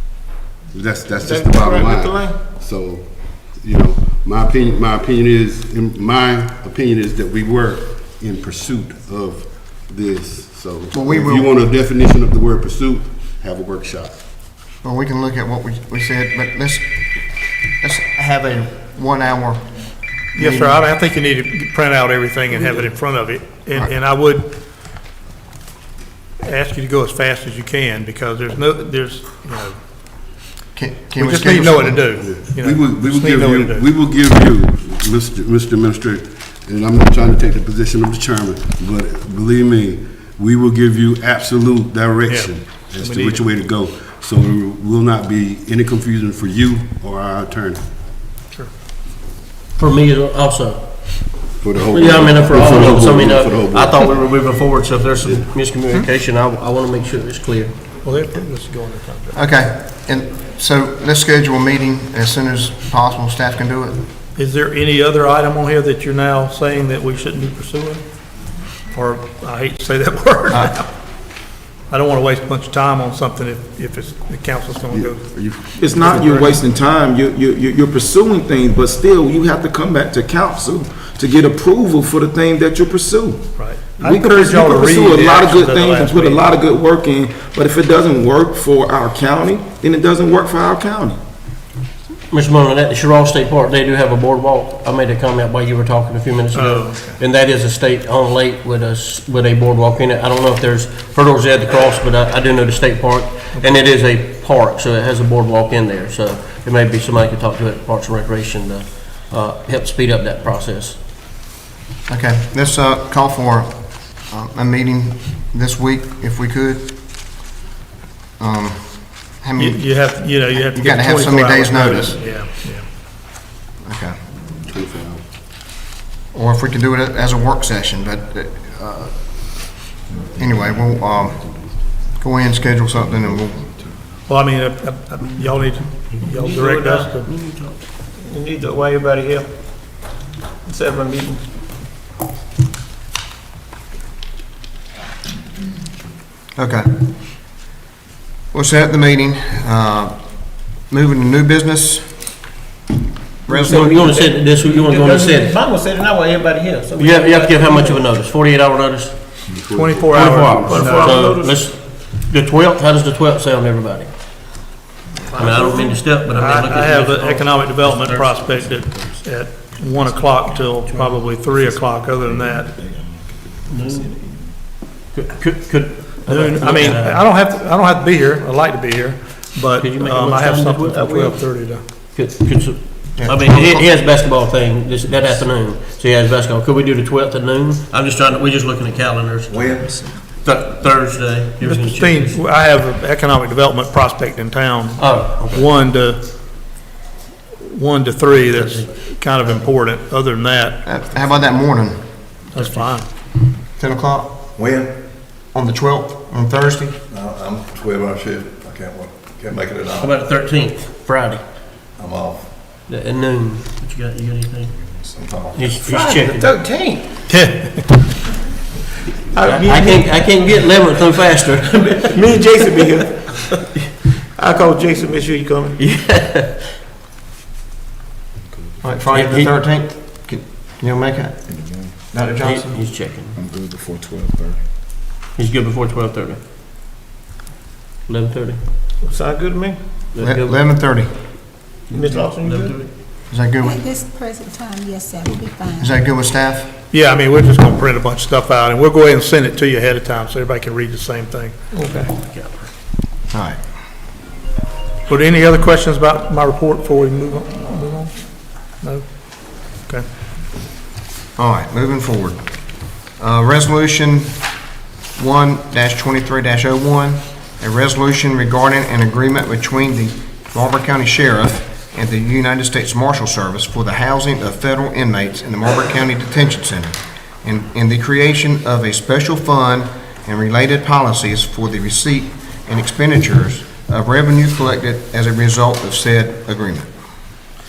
That's, that's just the That's bottom correct, Mr. line. Lane. So, you know, my opinion, my opinion is, in my opinion is that we were in pursuit of this. So if Well, we will- you want a definition of the word pursuit, have a workshop. Well, we can look at what we, we said, but let's, let's have a one-hour. Yes, meeting. sir, I I think you need to print out everything and have it in front of it. And, and I would ask you to go as fast as you can, because there's no, there's, you know, Can, can we we just need to schedule know what to something? do. you We know, will, we will just need to give know what you, to do. we will give you, Mr. Mr. Administrator, and I'm not trying to take the position of the chairman, but believe me, we will give you absolute direction Yeah. as We to which need way to go. So there will not be any confusion for you or our attorney. For me also. For the whole. Yeah, I mean, for all of us, I mean, For the whole uh, I board. thought we were moving forward, so if there's some miscommunication, I, I want to make sure it's clear. Well, let- let's go on the contract. Okay, and so let's schedule a meeting as soon as possible, staff can do it. Is there any other item on here that you're now saying that we shouldn't be pursuing? Or, I hate to say that word now. I don't want to waste a bunch of time on something if, if it's, the council's going to go. Are you- It's not you're wasting time, you, you, you- you're pursuing things, but still, you have to come back to council to get approval for the thing that you pursue. Right. I We could, encourage you y'all to could pursue read a the lot of actions good of the things and last put a meeting. lot of good work in, but if it doesn't work for our county, then it doesn't work for our county. Mr. Mullin, at the Sherrall State Park, they do have a boardwalk. I made a comment while you were talking a few minutes ago. And that is a state-owned lake with a, s- with a boardwalk in it. I don't know if there's hurdles they had to cross, but I, I do know the state park. And it is a park, so it has a boardwalk in there, so it may be somebody could talk to it, Parks and Recreation, to, uh, help speed up that process. Okay, let's, uh, call for, uh, a meeting this week if we could. Um, how You, many, you have, you know, you have to Mm. You get gotta have so 24 many hours days' notice. Yeah, yeah. okay, 24 hours. or if we can do it as a work session, but, uh, anyway, we'll, um, go in, schedule something and we'll, Well, I mean, uh, uh, uh, y'all need, y'all direct us to, You need to weigh everybody here. Instead of a meeting. Okay. We'll set the meeting. Uh, Moving to new business. So Resolution, you want to set this, you want to go and set it? Mine was said, and I weigh everybody here. So we- You have, you have to give how much of a notice? Forty-eight hour notice? 24 Twenty-four hours. No, hours. So let's, the twelfth, how does the twelfth sound to everybody? I mean, I don't mean to step, but I mean, look I I at have the an economic development prospect at, at 1 o'clock till probably 3 o'clock, other than that. Could, could. Noon, I mean, uh, I don't have, to- I don't have to be here, I'd like to be here, but Could you make a um, I have something lunchtime that from we- 12:30 to. Could, could, s- I mean, he, he has basketball thing this, that afternoon, so he has basketball. Could we do the twelfth at noon? I'm just trying to, we're just looking at calendars. When? Thursday. You were gonna Mr. check. Steen, I have an economic development prospect in town, Oh, okay. 1 to, 1 to 3, that's kind of important. Other than that, uh, how about that morning? that's fine. 10 o'clock When? on the 12th, on Thursday? I- I'm twelve hour shift, I can't work, can't make it at How all, about the thirteenth, Friday, I'm off, at at noon? What you got, you got anything? I'm off. He's, he's checking. Thirteen. I can't, I can't get Leverett no faster. Me and Jason be here. I call Jason, make sure you coming. All right, Friday He- the 13th? Can can you make it? Dr. Johnson? He- He's checking. I'm good before twelve thirty. He's good before twelve thirty. Eleven thirty? Sound good to me? Le- 11:30. Mr. Lawson, you good? Is that good At with, this present time, yes, that would be fine. is that good with staff? Yeah, I mean, we're just gonna print a bunch of stuff out, and we'll go ahead and send it to you ahead of time, so everybody can read the same thing. All right. But any other questions about my report before we move on? move on? No? Okay. All right, moving forward. Uh, Resolution 1-23-01, a resolution regarding an agreement between the Marlboro County Sheriff and the United States Marshal Service for the housing of federal inmates in the Marlboro County Detention Center and and the creation of a special fund and related policies for the receipt and expenditures of revenue collected as a result of said agreement.